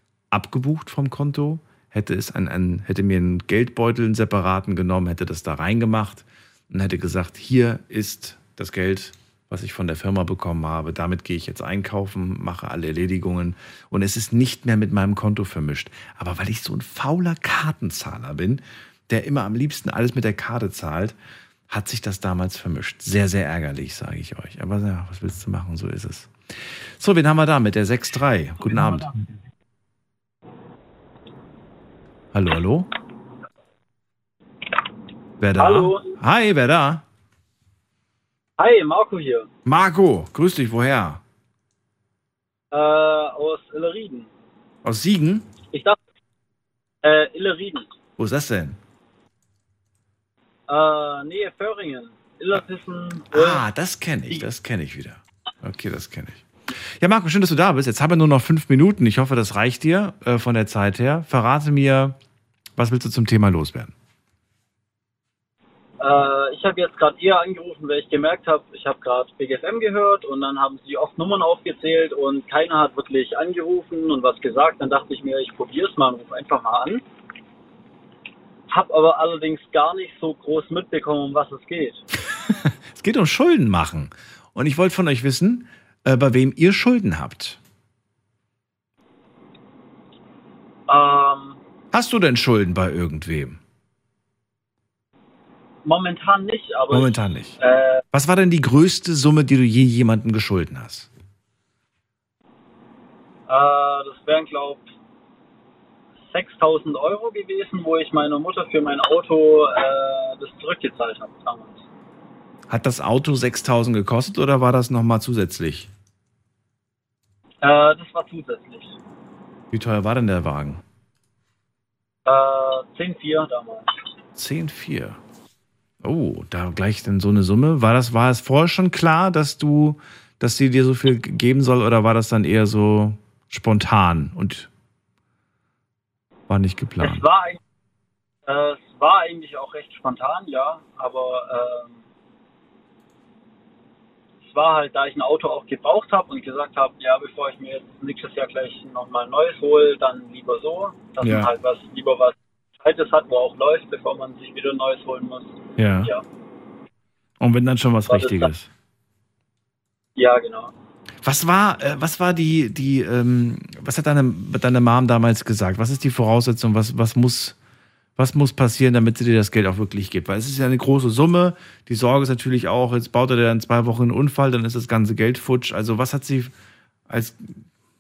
abgebucht vom Konto, hätte es an, an hätte mir einen Geldbeutel, einen separaten genommen, hätte das da reingemacht und hätte gesagt, hier ist das Geld, was ich von der Firma bekommen habe. Damit gehe ich jetzt einkaufen, mache alle Erledigungen und es ist nicht mehr mit meinem Konto vermischt. Aber weil ich so ein fauler Kartenzahler bin, der immer am liebsten alles mit der Karte zahlt, hat sich das damals vermischt. Sehr, sehr ärgerlich, sage ich euch. Aber ja, was willst du machen? So ist es. So, wen haben wir da mit der 6.3? Guten Abend. Hallo, hallo? Wer da? Hallo. Hi, wer da? Hi, Marco hier. Marco, grüß dich, woher? Äh, aus Illerrieden. Aus Siegen? Ich dachte, äh, Illerrieden. Wo ist das denn? Äh, Nähe Föhringen. Illertissen. Ah, das kenne ich, das kenne ich wieder. Okay, das kenne ich. Ja, Marco, schön, dass du da bist. Jetzt haben wir nur noch fünf Minuten. Ich hoffe, das reicht dir äh, von der Zeit her. Verrate mir, was willst du zum Thema loswerden? Äh, ich habe jetzt gerade eher angerufen, weil ich gemerkt habe, ich habe gerade BGFM gehört und dann haben sie oft Nummern aufgezählt und keiner hat wirklich angerufen und was gesagt. Dann dachte ich mir, ich probiere es mal und rufe einfach mal an. Hab aber allerdings gar nicht so groß mitbekommen, um was es geht. Es geht um Schulden machen. Und ich wollte von euch wissen, äh, bei wem ihr Schulden habt. Ähm, Hast du denn Schulden bei irgendwem? Momentan nicht, aber Momentan nicht. Äh, Was war denn die größte Summe, die du je jemandem geschulden hast? Äh, das wären, glaube ich, 6000 Euro gewesen, wo ich meiner Mutter für mein Auto äh, das zurückgezahlt habe damals. Hat das Auto 6000 gekostet oder war das nochmal zusätzlich? Äh, das war zusätzlich. Wie teuer war denn der Wagen? Äh, 10,4 damals. 10,4. Oh, da gleich dann so eine Summe. War das, war es vorher schon klar, dass du, dass sie dir so viel geben soll oder war das dann eher so spontan und war nicht geplant? Es war, eigentlich- äh, es war eigentlich auch recht spontan, ja, aber ähm, es war halt, da ich ein Auto auch gebraucht habe und gesagt habe, ja, bevor ich mir jetzt nächstes Jahr gleich nochmal ein neues hole, dann lieber so, dass Ja. halt was, lieber was Altes hat, wo auch läuft, bevor man sich wieder ein neues holen muss. Ja. Ja, Und wenn dann schon was War Richtiges. ja genau. Was war, äh, was war die, die, ähm, was hat deine, deine Mom damals gesagt? Was ist die Voraussetzung? Was, was muss, was muss passieren, damit sie dir das Geld auch wirklich gibt? Weil es ist ja eine große Summe. Die Sorge ist natürlich auch, jetzt baut er dir in zwei Wochen einen Unfall, dann ist das ganze Geld futsch. Also was hat sie als